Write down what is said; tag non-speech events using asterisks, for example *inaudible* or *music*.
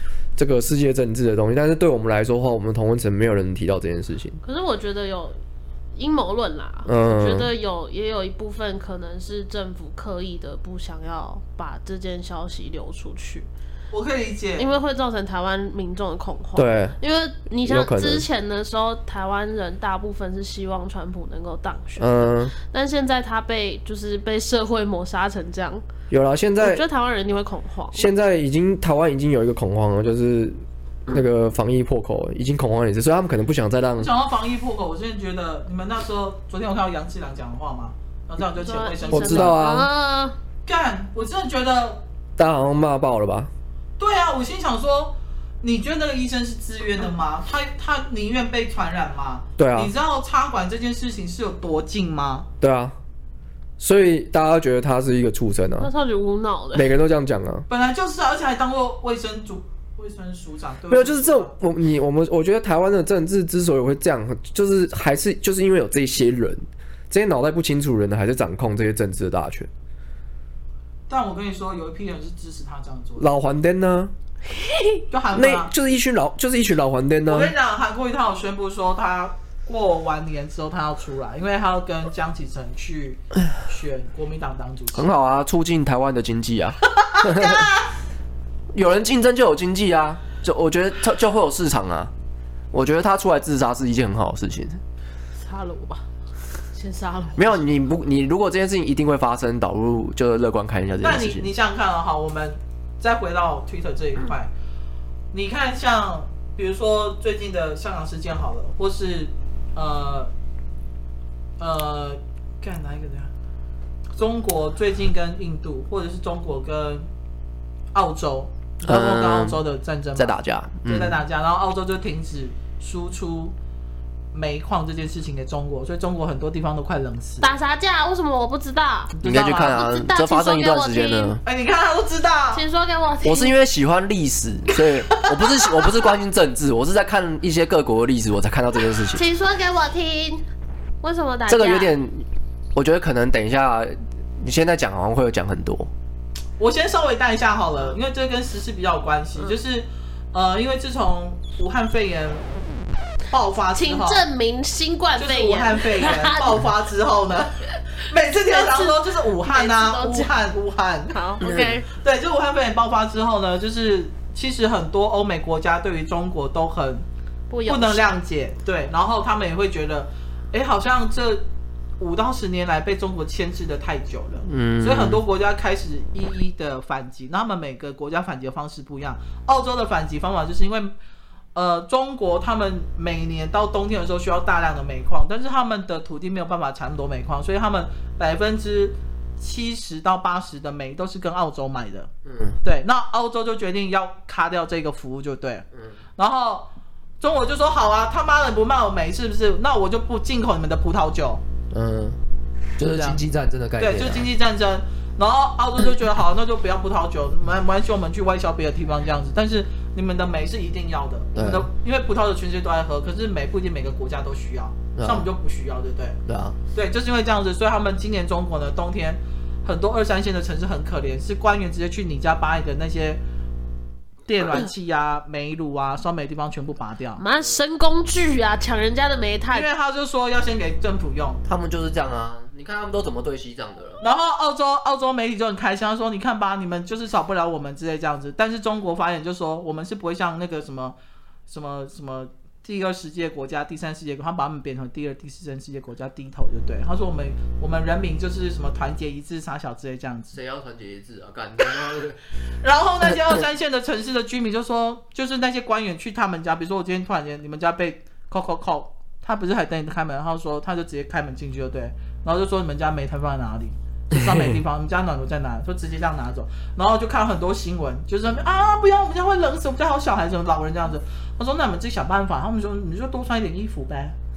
这个世界政治的东西，但是对我们来说的话，我们同温层没有人提到这件事情，可是我觉得有阴谋论啦，嗯我觉得有也有一部分可能是政府刻意的不想要把这件消息流出去，我可以理解，因为会造成台湾民众的恐慌。对，因为你有像可能之前的时候，台湾人大部分是希望川普能够当选，嗯，但现在他被就是被社会抹杀成这样，我有啦，现在觉得台湾人一定会恐慌。现在已经台湾已经有一个恐慌了，就是那个防疫破口已经恐慌了一次，所以他们可能不想再让我想到防疫破口，我现在觉得你们那时候昨天我看到杨志良讲的话嘛，杨志良就前卫生我知道啊啊，干，我真的觉得，大家好像骂爆了吧？对啊，我心想说，你觉得那个医生是自愿的吗？他他宁愿被传染吗？对啊你知道插管这件事情是有多近吗？对啊，所以大家觉得他是一个畜生那啊，超级无脑的。每个人都这样讲啊。本来就是啊，而且还当过卫生组卫生署长，对不对没有，就是这种我你我们我觉得台湾的政治之所以会这样，就是还是就是因为有这些人，这些脑袋不清楚的人呢还是掌控这些政治的大权。但我跟你说，有一批人是支持他这样做的，老黄灯呢，就韩国、那啊。就是一群老就是一群老黄灯啊呢我跟，你讲，韩国瑜他有宣布说，他过完年之后他要出来，因为他要跟江启臣去选国民党党主席很。好啊，促进台湾的经济啊。啊 *laughs* 有人竞争就有经济啊，就我觉得他就会有市场啊。我觉得他出来自杀是一件很好的事情。杀了我吧，先杀了我。没有，你不，你如果这件事情一定会发生，导入就乐观看一下这那件你事情。你想想看哦，好，我们再回到 Twitter 这一块，嗯你看像比如说最近的香港事件好了，或是呃呃，干哪一个的呀？中国最近跟印度，或者是中国跟澳洲，中国嗯跟澳洲的战争嘛在打架，就嗯在打架，然后澳洲就停止输出煤矿这件事情给中国，所以中国很多地方都快冷死。打啥架？为什么我不知道？你可以去看我知啊道，这发生一段时间请说给我 *laughs* 了听。哎、你看他都知道，请说给我听。我是因为喜欢历史，所以我不是我不是关心政治，我是在看一些各国的历史，我才看到这件事情。请说给我听，为什么打架？这个有点，我觉得可能等一下你现在讲好像会有讲很多。我先稍微带一下好了，因为这跟时事比较有关嗯系，就是呃，因为自从武汉肺炎爆发之请后，证明新冠就是肺武炎。汉 *laughs* 肺炎爆发之后呢，每次听到说就是武汉啊，每次武都汉武汉， *laughs* 好，OK，对，就武汉肺炎爆发之后呢，就是其实很多欧美国家对于中国都很不友不善能谅解，对，然后他们也会觉得，哎，好像这五到十年来被中国牵制的太久了，嗯，所以很多国家开始一一的反击，那他们每个国家反击的方式不一样。澳洲的反击方法就是因为，呃，中国他们每年到冬天的时候需要大量的煤矿，但是他们的土地没有办法产很多煤矿，所以他们百分之七十到八十的煤都是跟澳洲买的。嗯对，那澳洲就决定要卡掉这个服务就对了。嗯然后中国就说好啊，他妈的不卖我煤是不是？那我就不进口你们的葡萄酒。嗯，就是经济战争的概念啊、对，就经济战争。然后澳洲就觉得好，那就不要葡萄酒，没没关系，我们去外销别的地方这样子。但是你们的美是一定要的，我对们的因为葡萄酒全世界都爱喝，可是美不一定每个国家都需要，对啊像我们就不需要，对不对？对啊，对，就是因为这样子，所以他们今年中国呢，冬天很多二三线的城市很可怜，是官员直接去你家把你的那些电暖气啊、煤炉啊、烧煤的地方全部拔掉，妈神工具啊，抢人家的煤炭因。为他就说要先给政府用。他们就是这样啊。你看他们都怎么对西藏的了？然后澳洲澳洲媒体就很开心，他说你看吧，你们就是少不了我们之类这样子。但是中国发言就说我们是不会像那个什么什么什么第二世界国家、第三世界国家，他把他们变成第二、第四世界国家低头就对。他说我们我们人民就是什么团结一致、傻小之类这样子。谁要团结一致啊？干！ *laughs* 然后那些二三线的城市的居民就说，就是那些官员去他们家，比如说我今天突然间你们家被扣扣扣，他不是还等你开门，然后说他就直接开门进去就对，然后就说你们家煤炭放在哪里，上煤地方，你们家暖炉在哪，就直接这样拿走，然后就看很多新闻，就是在那边啊不要，我们家会冷死，我们家还有小孩子、有老人这样子，他说那你们自己想办法，他们说你就多穿一点衣服呗，